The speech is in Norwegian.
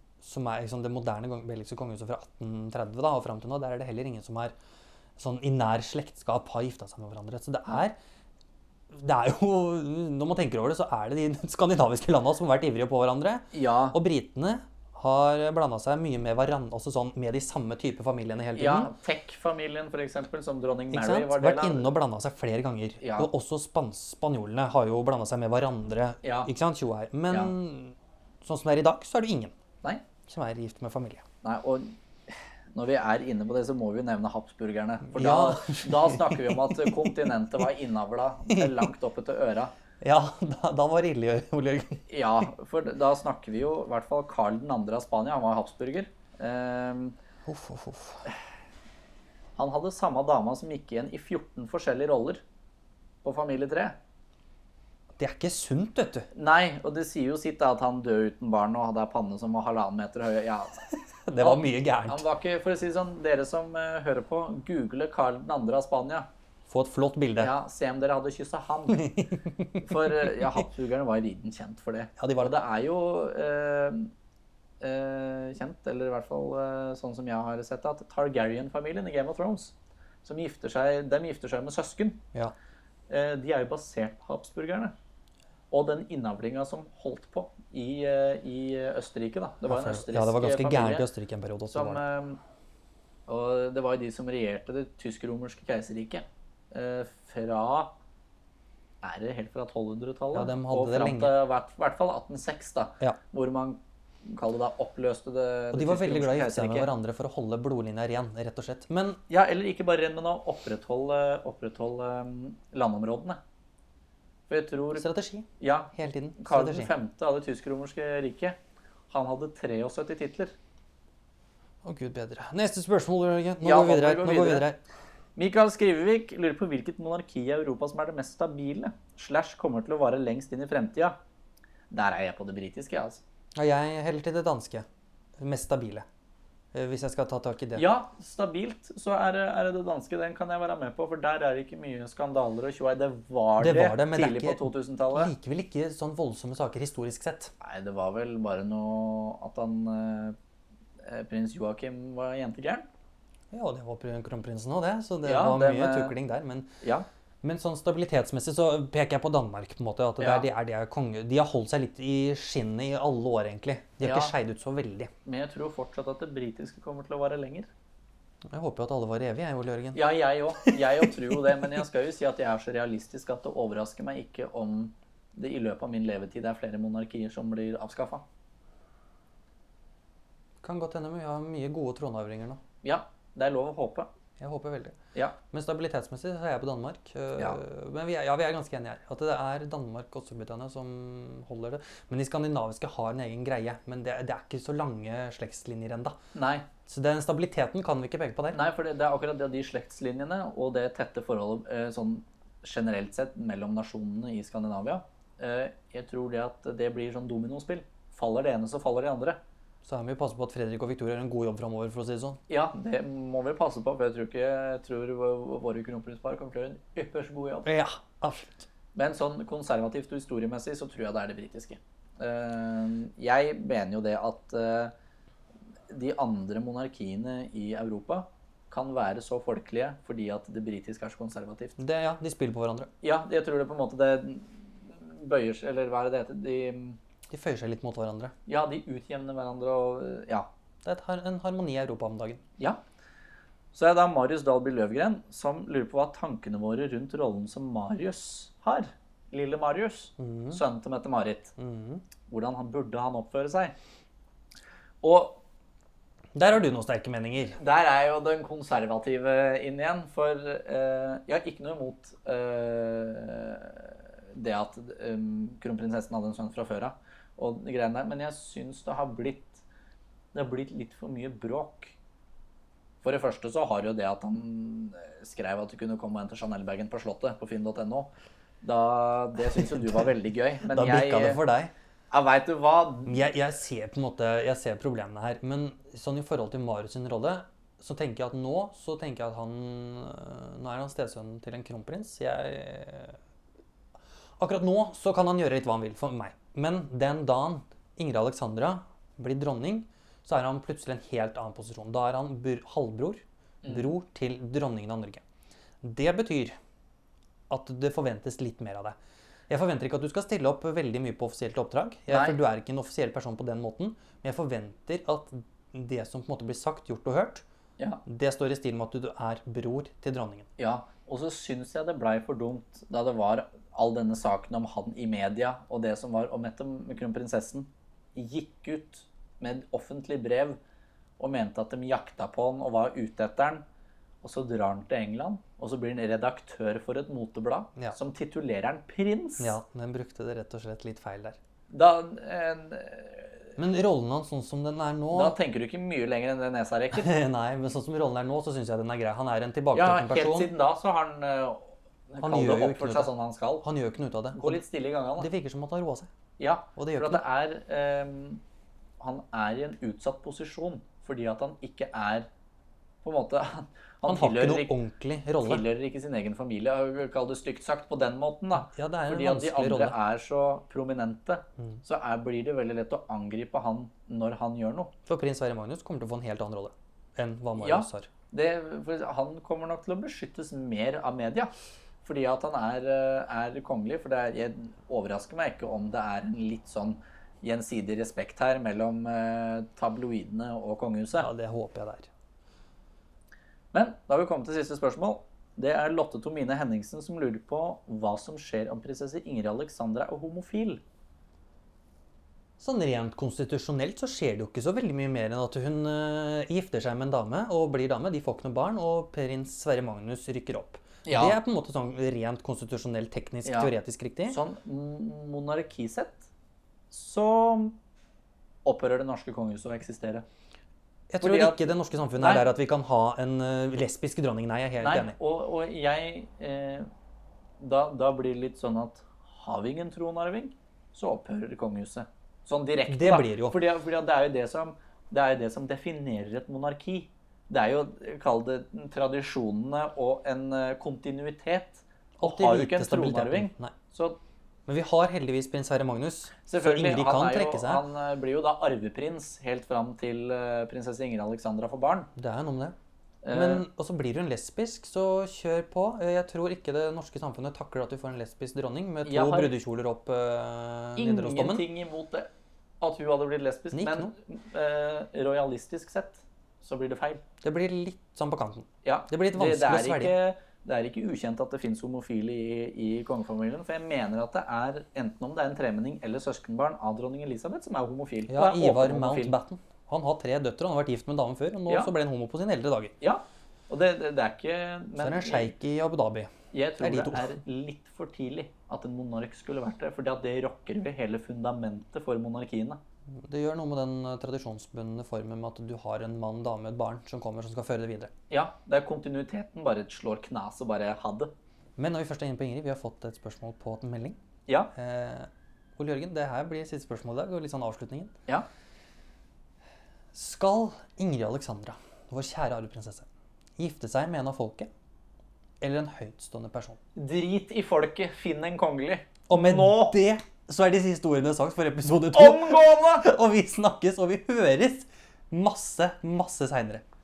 som er liksom det moderne gong- belgiske kongehuset fra 1830 da, og fram til nå, der er det heller ingen som har sånn i nær slektskap har gifta seg med hverandre. Så det er, det er jo Når man tenker over det, så er det de skandinaviske landa som har vært ivrige på hverandre. Ja, Og britene har blanda seg mye med hverandre, også sånn med de samme type familiene hele ja tiden. Tech-familien, for eksempel, som dronning Ikke Mary sant? var del Vært av. inne og blanda seg flere ganger. Ja. Og også spans spanjolene har jo blanda seg med hverandre. Ja. Ikke sant? tjo her. Men sånn som det er i dag, så er det jo ingen Nei. som er gift med familie. Nei, og når vi er inne på det, så må vi jo nevne habsburgerne. For da, Ja. da snakker vi om at kontinentet var innavla til langt oppe til øra. Ja, da, da var det ille, Ole Jørgen. Ja, for da snakker vi jo i hvert fall Karl 2. av Spania. Han var habsburger. Ehm, Uff, uff, uff. han hadde samme dama som gikk igjen i 14 forskjellige roller på familietre. Det er ikke sunt, vet du. Nei, og det sier jo sitt da at han døde uten barn og hadde ei panne som var halvannen meter høy. Ja, altså. Det var mye han gærent. var ikke, for å si det sånn, Dere som eh, hører på, google Karl 2. av Spania. Få et flott bilde. Ja, se om dere hadde kyssa han. For eh, ja, habsburgerne var i viden kjent for det. Ja, de var Og det er jo eh, eh, kjent, eller i hvert fall eh, sånn som jeg har sett det, at Targaryen-familien i Game of Thrones som gifter seg, De gifter seg med søsken. Ja. Eh, de er jo basert på habsburgerne. Og den innavlinga som holdt på i, eh, i Østerrike, da. Det var en østerriksk ja, det var ganske familie gærent i Østerrike en periode. Også, som, var det. eh, og det var jo de som regjerte det tysk-romerske keiserriket eh, fra Er det helt fra 1200-tallet? Ja, dem hadde og det fram lenge. til i hvert- hvert fall 1806, da. Ja. Hvor man kaller det da oppløste det Og de det var veldig glad i å gifte seg med keiserriket. hverandre for å holde blodlinja ren, rett og slett. Men Ja, eller ikke bare ren, men å opprettholde, opprettholde um, landområdene. For jeg tror strategi Ja, hele tiden. Karl Strategi. 5. av det tysk-romerske riket, han hadde 73 titler. Å, gud bedre. Neste spørsmål, Ole Jørgen. Nå Ja, går vi videre. nå her. går Nå vi går vi videre. videre. her. Mikael Skrivevik lurer på hvilket monarki i Europa som er det mest stabile, slash kommer til å vare lengst inn i fremtida. Der er jeg på det britiske, altså. Ja, jeg heller til det danske. Mest stabile. Eh, Hvis jeg skal ta tak i det. Ja, stabilt så er det, er det det danske. Den kan jeg være med på, for der er det ikke mye skandaler og tjoei. Det var det, Det var det, men det er tidlig ikke- på 2000-tallet. Likevel ikke sånn voldsomme saker historisk sett. Nei, det var vel bare noe at han eh, Prins Joakim var jentegæren. Ja, det var pr- kronprinsen og det, så det Ja, var det mye med- tukling der. Men, Ja. men sånn stabilitetsmessig så peker jeg på Danmark, på en måte. At det Ja. er, de, er, de, er konge. de har holdt seg litt i skinnet i alle år, egentlig. De har Ja. ikke skeid ut så veldig. Men jeg tror fortsatt at det britiske kommer til å vare lenger. Jeg håper jo at alle var evige, jeg, Ole Jørgen. Ja, jeg òg. Jeg òg tror jo det. Men jeg skal jo si at jeg er så realistisk at det overrasker meg ikke om det i løpet av min levetid er flere monarkier som blir avskaffa. Kan godt hende, men vi har mye gode tronarvinger nå. Ja, det er lov å håpe. Jeg håper veldig. Ja. Men stabilitetsmessig så er jeg på Danmark. Øh, Ja. Men vi er, ja, vi er ganske enige her. At det er Danmark og Storbritannia som holder det. Men de skandinaviske har en egen greie. Men det, det er ikke så lange slektslinjer ennå. Nei, Så den stabiliteten kan vi ikke peke på der. nei for det, det er akkurat det, de slektslinjene og det tette forholdet eh, sånn generelt sett mellom nasjonene i Skandinavia. Eh, jeg tror det at det blir sånn dominospill. Faller det ene, så faller det andre. Så her må vi passe på at Fredrik og Victoria gjør en god jobb framover, for å si det sånn. Ja, det må vi passe på, for jeg tror, ikke, jeg tror vå- våre kronprinspar kommer til å gjøre en ypperst god jobb. Ja, absolutt. Men sånn konservativt og historiemessig så tror jeg det er det britiske. Eh, Jeg mener jo det at eh, de andre monarkiene i Europa kan være så folkelige fordi at det britiske er så konservativt. Det, ja, de spiller på hverandre. Ja, jeg tror det på en måte det bøyer seg Eller hva er det det heter? De, De føyer seg litt mot hverandre. ja, de utjevner hverandre og eh, Ja. Det er et, har- en harmoni i Europa om dagen. Ja. Så er det da Marius Dalby Løvgren som lurer på hva tankene våre rundt rollen som Marius har. Lille Marius, Mm. sønnen til Mette-Marit. Hvordan han burde han oppføre seg? Og Der har du noen sterke meninger. der er jo den konservative inn igjen, for eh, jeg har ikke noe imot eh, det at um, kronprinsessen hadde en sønn fra før av. Og de greiene der. Men jeg syns det har blitt Det har blitt litt for mye bråk. For det første så har jo det at han eh, skrev at det kunne komme en til Chanel-bagen på Slottet på finn.no. Da, det syns jo du var veldig gøy. Men Da jeg, blikka det for deg. jeg veit du hva Jeg, jeg ser på en måte, jeg ser problemene her, men sånn i forhold til Marius sin rolle, så tenker jeg at nå, så tenker jeg at han, øh, nå er han stesønnen til en kronprins. Jeg, akkurat nå så kan han gjøre litt hva han vil for meg. Men den dagen Ingrid Alexandra blir dronning, så er han plutselig i en helt annen posisjon. Da er han br halvbror, bror til dronningen av Norge. Det betyr at det forventes litt mer av deg. Jeg forventer ikke at du skal stille opp veldig mye på offisielt oppdrag. Jeg, Nei. for du er ikke en offisiell person på den måten. Men jeg forventer at det som på en måte blir sagt, gjort og hørt, Ja. det står i stil med at du er bror til dronningen. Ja, og så syns jeg det blei for dumt da det var all denne saken om han i media, og det som var om etter kronprinsessen, gikk ut med et offentlig brev og mente at de jakta på han og var ute etter han. Og så drar han til England, og så blir han redaktør for et moteblad Ja. som titulerer han prins. Ja, den brukte det rett og slett litt feil der. Da, eh, Men rollen hans sånn som den er nå da tenker du ikke mye lenger enn det nesa rekker. Nei, men sånn som rollen er nå, så syns jeg den er grei. Han er en Ja, tilbaketrukken helt person. siden da så har han eh, Han kall gjør det jo ikke oppført noe. seg sånn han skal. Han gjør jo ikke noe ut av det. Gå litt stille i gangene. Og Det virker som at han har roa seg. Ja, Og det gjør for at det er ehm, Han er i en utsatt posisjon fordi at han ikke er På en måte Han, Han har ikke tilhører, noe ikke, ordentlig rolle. tilhører ikke sin egen familie, jeg vil kalle det stygt sagt, på den måten. da. Ja, det er en fordi at de vanskelig andre rolle. Mm. er så prominente, så er, blir det veldig lett å angripe han når han gjør noe. For prins Sverre Magnus kommer til å få en helt annen rolle enn Ja. hva Marius har. Det, for han kommer nok til å beskyttes mer av media. Fordi at han er, eh, er kongelig. For det er, jeg overrasker meg ikke om det er en litt sånn gjensidig respekt her mellom eh, tabloidene og kongehuset. Ja, det håper jeg det er. Men da har vi kommet til siste spørsmål. Det er Lotte Tomine Henningsen som lurer på hva som skjer om prinsesse Ingrid Alexandra er homofil. Sånn rent konstitusjonelt så skjer det jo ikke så veldig mye mer enn at hun eh, gifter seg med en dame og blir dame. De får ikke noe barn, og prins Sverre Magnus rykker opp. Ja. Det er på en måte sånn rent konstitusjonelt, teknisk, Ja. teoretisk riktig. Sånn m- monarkisett så opphører det norske kongehuset å eksistere. Jeg tror Fordi at- ikke det norske Nei. samfunnet er der at vi kan ha en eh, lesbisk dronning. Nei, jeg er helt Nei, enig. og, og jeg eh, da, da blir det litt sånn at har vi ingen tronarving, så opphører kongehuset. Sånn direkte, Det da. blir det jo. Fordi, fordi at det er jo det som, det er jo det som definerer et monarki. Det er jo, kall det tradisjonene og en eh, kontinuitet. Og Alltid har du ikke lite en stabilitet. tronarving, Nei. så Men vi har heldigvis prins Sverre Magnus, så selvfølgelig Ingrid han, kan er jo, trekke seg. han eh, blir jo da arveprins helt fram til eh, prinsesse Ingrid Alexandra får barn. Det er jo noe med det. Eh, Men, og så blir hun lesbisk, så kjør på. Eh, Jeg tror ikke det norske samfunnet takler at vi får en lesbisk dronning med Jeg to har brudekjoler opp uh, Nidarosdomen. Ingenting imot det. At hun hadde blitt lesbisk. Nei, ikke men eh, rojalistisk sett så blir det feil. Det blir litt sånn på kanten. Ja, Det blir litt vanskelig det, å er svelge. Ikke, det er ikke ukjent at det fins homofile i, i kongefamilien. For jeg mener at det er enten om det er en tremenning eller søskenbarn av dronning Elisabeth som er homofil. Og Ja, er Ivar åpen homofil. Mountbatten. Han har tre døtre, han har vært gift med en dame før, og nå Ja. så ble han homo på sine eldre dager. Ja, og det, det, det er ikke Men Så er det en sjeik i Abu Dhabi. jeg tror er de det er litt for tidlig at en monark skulle vært det. For det rokker ved hele fundamentet for monarkiene. Det gjør noe med den eh, tradisjonsbundne formen med at du har en mann, dame, et barn som kommer som skal føre det videre. Ja, det er kontinuiteten bare slår knas og bare ha det. Men når vi først er inne på Ingrid, vi har fått et spørsmål på en melding. Ja, Eh, Ole Jørgen, det her blir siste spørsmål i dag, og litt sånn avslutningen. ja. Skal Ingrid Alexandra, vår kjære arveprinsesse, gifte seg med en av folket eller en høytstående person? Drit i folket, finn en kongelig. Og med Nå! det så er de siste ordene sagt for episode to. Omgående! Og vi snakkes og vi høres masse, masse seinere.